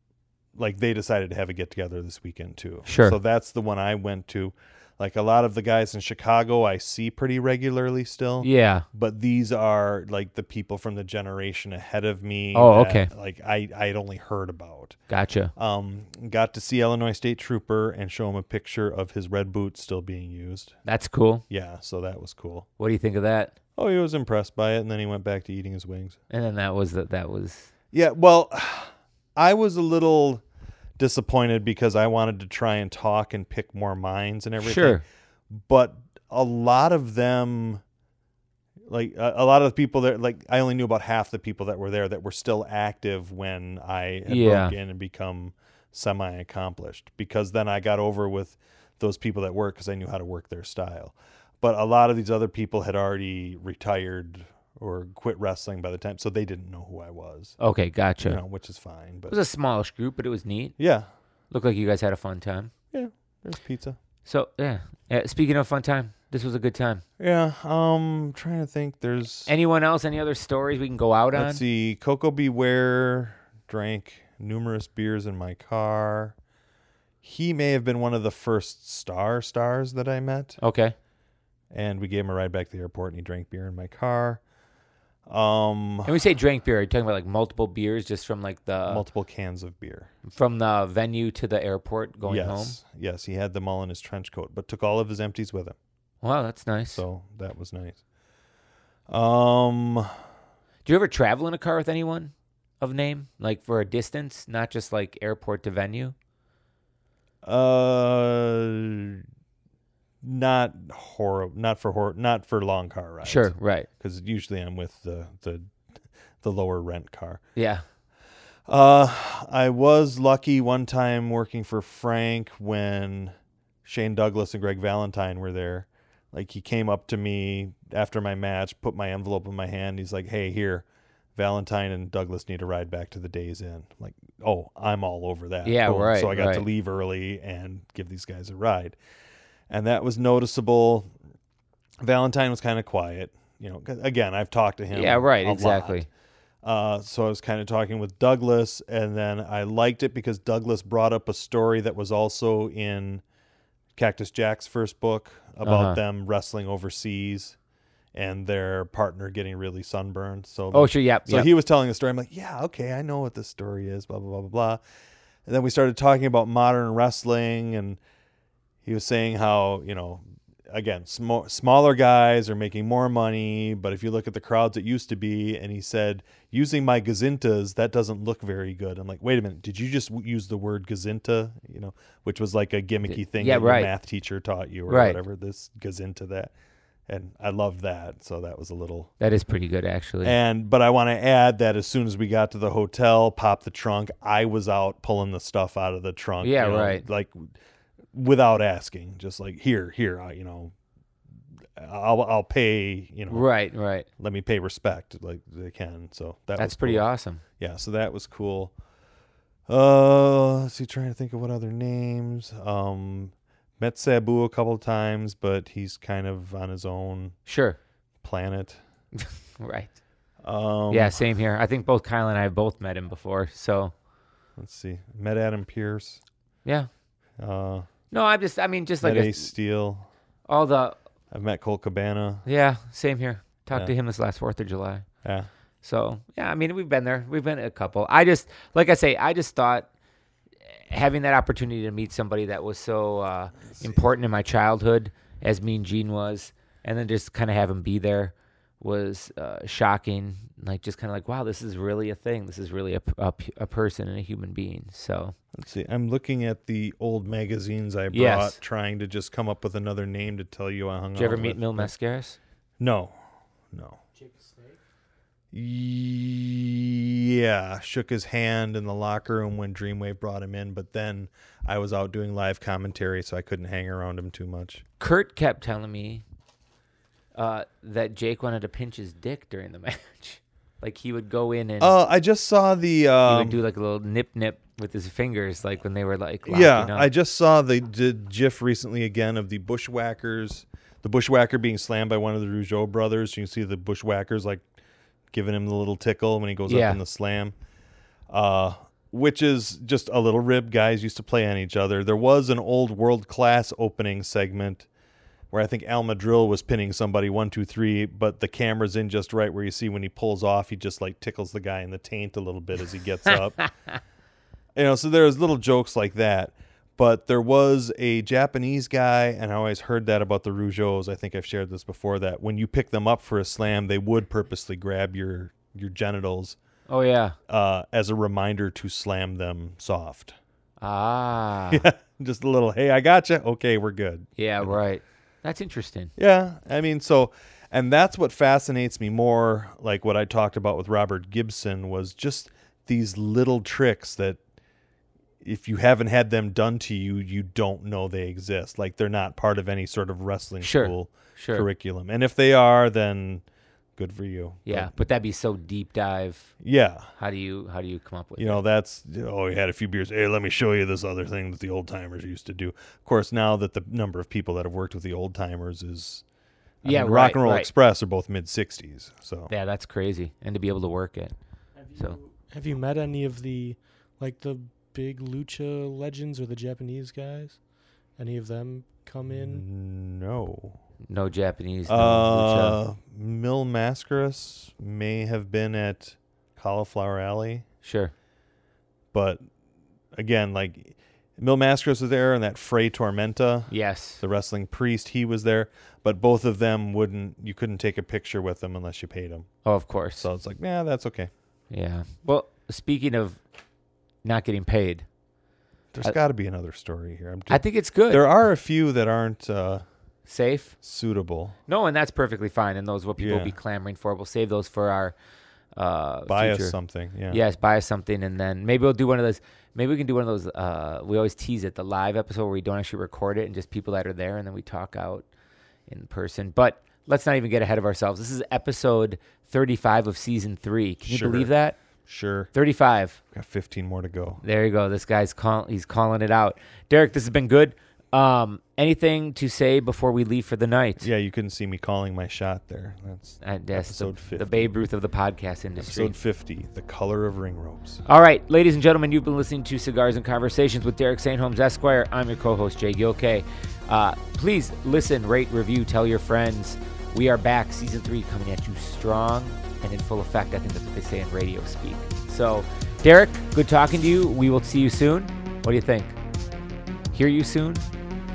like they decided to have a get together this weekend too. Sure. So that's the one I went to. Like a lot of the guys in Chicago I see pretty regularly still. Yeah. But these are like the people from the generation ahead of me. Oh, that, okay. Like I I had only heard about. Gotcha. Um, got to see Illinois State Trooper and show him a picture of his red boots still being used. That's cool. Yeah, so that was cool. What do you think of that? Oh, he was impressed by it, and then he went back to eating his wings. And then that was that. That was Yeah, well, I was a little disappointed because I wanted to try and talk and pick more minds and everything. sure. But a lot of them, like a, a lot of the people that, like, I only knew about half the people that were there that were still active when I had Yeah. broke in and become semi accomplished because then I got over with those people that work because I knew how to work their style. But a lot of these other people had already retired or quit wrestling by the time, so they didn't know who I was Okay. Gotcha. you know, which is fine. It But was a smallish group, but it was neat. yeah, Looked like you guys had a fun time. yeah, there's pizza. So yeah. Uh, speaking of fun time, this was a good time. Yeah, um, trying to think. There's Anyone else? Any other stories we can go out on? let's see, Coco Beware drank numerous beers in my car. He may have been one of the first star stars that I met, Okay. and we gave him a ride back to the airport, and he drank beer in my car. Um, And we say drank beer. Are you talking about like multiple beers just from like the multiple cans of beer. from the venue to the airport going yes, home? yes, he had them all in his trench coat, but took all of his empties with him. Wow, that's nice. So that was nice. Um, Do you ever travel in a car with anyone of name, like for a distance, not just like airport to venue? Uh, not horror, not for horror, not for long car rides. Sure, right. because usually I'm with the the the lower rent car. Yeah. Uh, I was lucky one time working for Frank when Shane Douglas and Greg Valentine were there. Like he came up to me after my match, put my envelope in my hand. He's like, "Hey, here, Valentine and Douglas need a ride back to the Days Inn." I'm like, oh, I'm all over that. Yeah, right, So I got to right. leave early and give these guys a ride, and that was noticeable. Valentine was kind of quiet. You know, 'cause again, I've talked to him. yeah, right, a lot. exactly. Uh, so I was kind of talking with Douglas, and then I liked it because Douglas brought up a story that was also in Cactus Jack's first book about Uh-huh. them wrestling overseas and their partner getting really sunburned. So Oh, sure, yep. so yep. he was telling the story. I'm like, yeah, okay, I know what this story is, blah, blah, blah, blah, blah. And then we started talking about modern wrestling, and he was saying how, you know, again, sm- smaller guys are making more money, but if you look at the crowds it used to be, and he said, using my gazintas, that doesn't look very good. I'm like, wait a minute, did you just w- use the word gazinta? You know, which was like a gimmicky thing yeah, that your right. math teacher taught you or Right. whatever, this gazinta that. And I loved that. So that was a little That is pretty good, actually. and but I want to add that as soon as we got to the hotel, pop the trunk, I was out pulling the stuff out of the trunk. Yeah, you know, right. Like without asking, just like here, here, I, you know, I'll I'll pay, you know, right, right. let me pay respect like they can. So that That's was pretty cool. awesome. Yeah, so that was cool. Uh, let's see, trying to think of what other names. Um, met Sabu a couple of times, but he's kind of on his own Sure. planet. Right. Um, yeah, same here. I think both Kyle and I have both met him before. So, Let's see. Met Adam Pierce. yeah. Uh, No, I'm just, I mean, just like met a, Ace Steel. all the, I've met Cole Cabana. yeah, same here. Talked Yeah. to him this last 4th of July. Yeah. So, yeah, I mean, we've been there. We've been a couple. I just, like I say, I just thought having that opportunity to meet somebody that was so uh, important in my childhood, as Mean Gene was, and then just kind of have him be there was uh, shocking. Like, just kind of like, wow, this is really a thing. This is really a, p- a p- a person and a human being. So, Let's see. I'm looking at the old magazines I brought, Yes. trying to just come up with another name to tell you I hung did you ever out meet with. Mil Mascaris? No. No. Yeah, shook his hand in the locker room when Dreamwave brought him in, but then I was out doing live commentary, so I couldn't hang around him too much. Kurt kept telling me uh, that Jake wanted to pinch his dick during the match. like, he would go in and. Uh, I just saw the Hmm. he um, would do like a little nip nip with his fingers, like when they were like locking Yeah, up. I just saw the d- GIF recently again of the bushwhackers, the bushwhacker being slammed by one of the Rougeau brothers. You can see the bushwhackers like giving him the little tickle when he goes Yeah. up in the slam, uh, which is just a little rib guys used to play on each other. There was an old world class opening segment where I think Al Madrill was pinning somebody one two three, but the camera's in just right where you see when he pulls off, he just like tickles the guy in the taint a little bit as he gets up. You know, so there's little jokes like that. But there was a Japanese guy, and I always heard that about the Rougeaus. I think I've shared this before that when you pick them up for a slam, they would purposely grab your your genitals oh yeah, uh, as a reminder to slam them soft. ah, Just a little, hey, I gotcha. Okay, we're good. yeah, right. That's interesting. Yeah, I mean, so, and that's what fascinates me more. Like what I talked about with Robert Gibson was just these little tricks that, if you haven't had them done to you, you don't know they exist. Like they're not part of any sort of wrestling Sure, school sure. curriculum, and if they are, then good for you. Yeah, But, but that'd be so deep dive. yeah. How do you how do you come up with? You know, that's oh, he had a few beers. Hey, let me show you this other thing that the old timers used to do. Of course, now that the number of people that have worked with the old timers is I Yeah, mean, right, Rock and Roll right. Express are both mid '60s. So it? Yeah, that's crazy, and to be able to work it. So Have you met any of the like the big lucha legends or the Japanese guys? Any of them come in? no, no Japanese. No lucha. uh, Mil Mascaris may have been at Cauliflower Alley, Sure. but again, like Mil Mascaris was there, and that Frey Tormenta, Yes. the wrestling priest, he was there. But both of them wouldn't. You couldn't take a picture with them unless you paid them. Oh, of course. So it's like, yeah, that's okay. Yeah. Well, speaking of not getting paid, There's I- got to be another story here. I'm I just, think it's good. there are a few that aren't uh, safe. suitable. No, and that's perfectly fine. And those what people will Yeah. be clamoring for. We'll save those for our uh, Buy us future- something. Yeah. Yes, buy us something, and then maybe we'll do one of those. Maybe we can do one of those. Uh, we always tease it, the live episode where we don't actually record it, and just people that are there, and then we talk out in person. But let's not even get ahead of ourselves. This is episode thirty-five of season three. Can you Sure. believe that? Sure. Thirty-five. Got 15 more to go. There you go. This guy's call- he's calling it out. Derek, this has been good. Um, anything to say before we leave for the night? Yeah, you couldn't see me calling my shot there. That's And Uh, that's the, Episode 50. the Babe Ruth of the podcast industry. episode 50, The Color of Ring Ropes. All right, ladies and gentlemen, you've been listening to Cigars and Conversations with Derek St. Holmes Esquire. I'm your co-host Jay Gilkay. Uh, please listen, rate, review, tell your friends. We are back, season three, coming at you strong and in full effect. I think that's what they say in radio speak. So, Derek, good talking to you. We will see you soon. What do you think? Hear you soon?